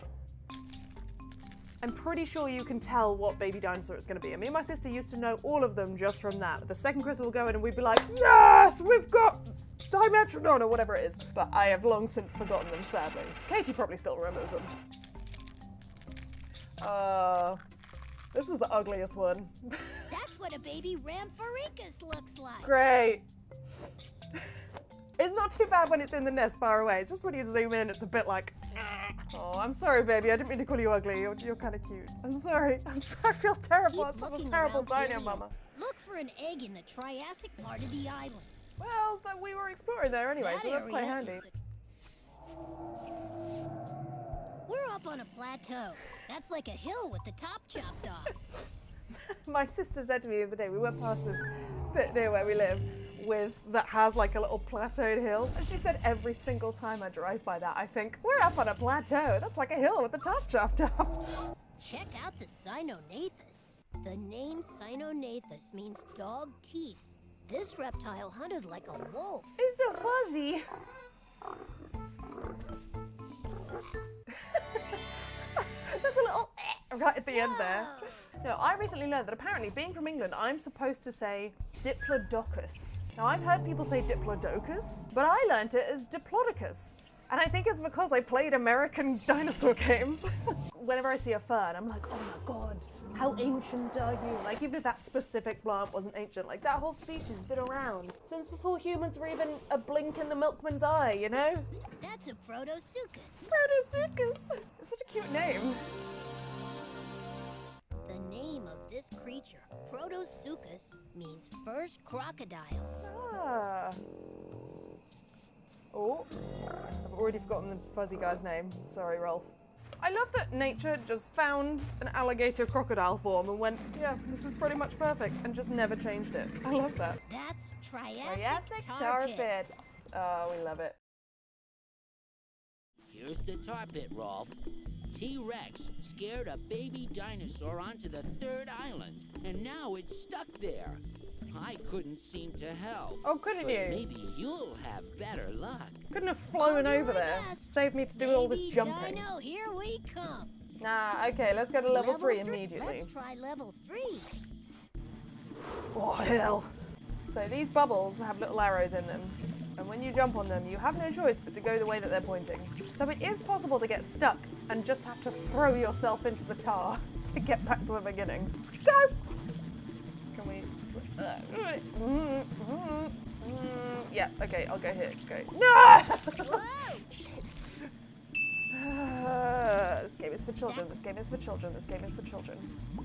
I'm pretty sure you can tell what baby dinosaur it's going to be. And me and my sister used to know all of them just from that. The second crystal will go in and we'd be like, yes, we've got Dimetrodon or whatever it is. But I have long since forgotten them, sadly. Katie probably still remembers them. Uh, this was the ugliest one. That's what a baby Ramphoricus looks like. Great. It's not too bad when it's in the nest far away. It's just when you zoom in, it's a bit like. Oh, I'm sorry, baby. I didn't mean to call you ugly. You're, you're kind of cute. I'm sorry. I'm sorry. I feel terrible. I'm such a terrible dino mama. Look for an egg in the Triassic part of the island. Well, we were exploring there anyway, That so that's quite handy. We're up on a plateau. That's like a hill with the top chopped off. My sister said to me the other day, we went past this bit near where we live with that has like a little plateaued hill. And she said every single time I drive by that, I think, we're up on a plateau. That's like a hill with the top chopped off. Check out the Cynognathus. The name Cynognathus means dog teeth. This reptile hunted like a wolf. It's so fuzzy. There's a little eh right at the end there. No, I recently learned that apparently, being from England, I'm supposed to say Diplodocus. Now, I've heard people say Diplodocus, but I learnt it as Diplodocus. And I think it's because I played American dinosaur games. Whenever I see a fern, I'm like, oh my god, how ancient are you? Like, even if that specific plant wasn't ancient, like, that whole species has been around since before humans were even a blink in the milkman's eye, you know? That's a Protosuchus. Protosuchus! It's such a cute name. Of this creature, Protosuchus, means first crocodile. Ah. Oh, I've already forgotten the fuzzy guy's name. Sorry, Rolf. I love that nature just found an alligator crocodile form and went, yeah, this is pretty much perfect, and just never changed it. I love that. That's Triassic, Triassic tar tar pits. pits. Oh, we love it. Here's the tar pit, Rolf. T-Rex scared a baby dinosaur onto the third island, and now it's stuck there. I couldn't seem to help. Oh, couldn't but you? Maybe you'll have better luck. Couldn't have flown I'll over there. best. Saved me to do all this jumping. Dino, here we come. Nah, okay, let's go to level, three immediately. Let's try level three. Oh, hell. So these bubbles have little arrows in them, and when you jump on them, you have no choice but to go the way that they're pointing. So it is possible to get stuck and just have to throw yourself into the tar to get back to the beginning. Go! Can we? Yeah. Okay. I'll go here. Go. No! Shit. Uh, this game is for children. This game is for children. This game is for children.